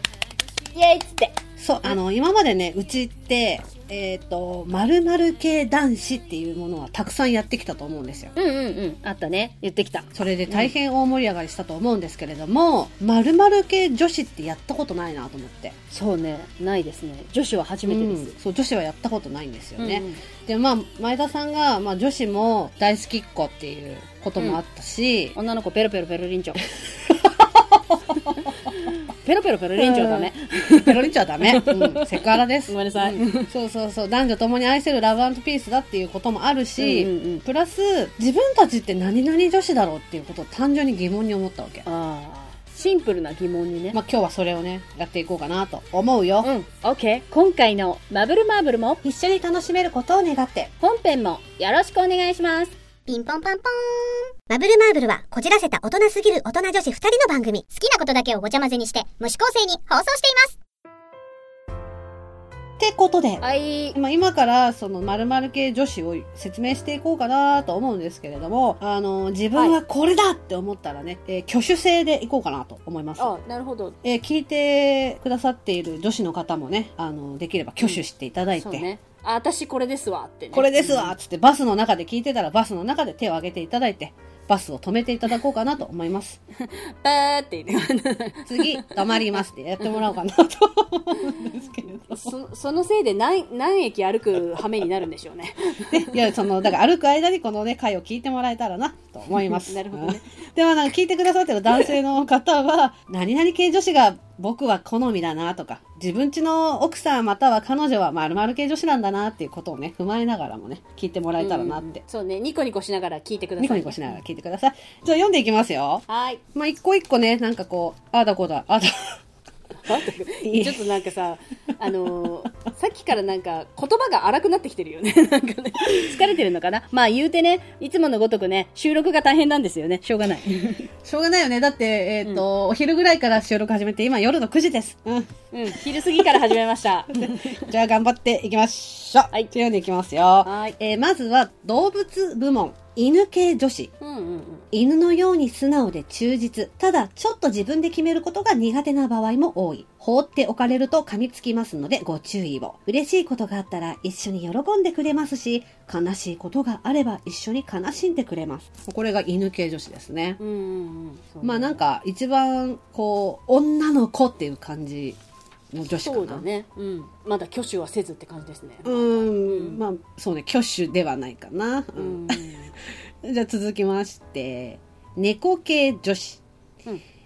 イイエイっつって。そう、あの、今までね、うちって、えっ、と、まるまる系男子っていうものはたくさんやってきたと思うんですよ。うんうんうん。あったね。言ってきた。それで大変大盛り上がりしたと思うんですけれども、まるまる系女子ってやったことないなと思って。そうね。ないですね。女子は初めてです。うんそう、女子はやったことないんですよね。うんうんで、まあ、前田さんが、まあ、女子も大好きっ子っていうこともあったし、女の子ペロペロペロリ ンチョ。ペロペロペロリンチョだね。ペロリンチョはダメ。うん、セクハラです。ごめんなさいうんそうそうそう。男女共に愛せるラブピースだっていうこともあるし、うんうんうんプラス、自分たちって何々女子だろうっていうことを単純に疑問に思ったわけ。あーシンプルな疑問にね。まあ今日はそれをね、やっていこうかなと思うよ。うん。オッケー。今回のマブルマーブルも一緒に楽しめることを願って。本編もよろしくお願いします。ピンポンパンポーン。マブルマーブルは、こじらせた大人すぎる大人女子二人の番組。好きなことだけをごちゃ混ぜにして、無視構成に放送しています。ってことで、はい。まあ今からその〇〇系女子を説明していこうかなと思うんですけれども、あの、自分はこれだって思ったらね、えー挙手制でいこうかなと思います。あ、なるほど。えー聞いてくださっている女子の方もね、あの、できれば挙手していただいて、そうね。あ、私これですわってね。これですわっつってバスの中で聞いてたらバスの中で手を挙げていただいて、バスを止めていただこうかなと思います。 パーって言って。次、黙りますってやってもらおうかなと思うんですけれど。そそのせいで何何駅歩く羽目になるんでしょうね。ね、いや、その、だから歩く間にこのね、回を聞いてもらえたらな、と思います。 なるほどねうん。では、なんか聞いてくださってる男性の方は、何々系女子が僕は好みだなとか、自分ちの奥さんまたは彼女は〇〇系女子なんだなっていうことをね、踏まえながらもね、聞いてもらえたらなって。そうね、ニコニコしながら聞いてください。ニコニコしながら聞いてください。じゃあ読んでいきますよ。ら。はい。まあ、一個一個ね、なんかこう、ああだこうだ、ああ だ。いい ちょっとなんかさ、あのーさっきからなんか言葉が荒くなってきてるよね。 なんかね、疲れてるのかなまあ言うてね、いつものごとくね、収録が大変なんですよね。しょうがない。しょうがないよね。だって、えっ、と、お昼ぐらいから収録始めて、今夜の9時です。うん。うん、昼過ぎから始めま した。じゃあ頑張っていきましょう。はいじゃあ読んでいきますよ。はいえーまずは動物部門。犬系女子。うんうんうん。犬のように素直で忠実。ただ、ちょっと自分で決めることが苦手な場合も多い。放っておかれると噛みつきますのでご注意を。嬉しいことがあったら一緒に喜んでくれますし、悲しいことがあれば一緒に悲しんでくれます。これが犬系女子ですね。うんうんうん。そうねまあなんか一番こう、女の子っていう感じの女子かな。そうだね。うん。まだ挙手はせずって感じですね。うーん、まあ、そうね、挙手ではないかな。ううんん。 じゃあ続きまして、猫系女子。うん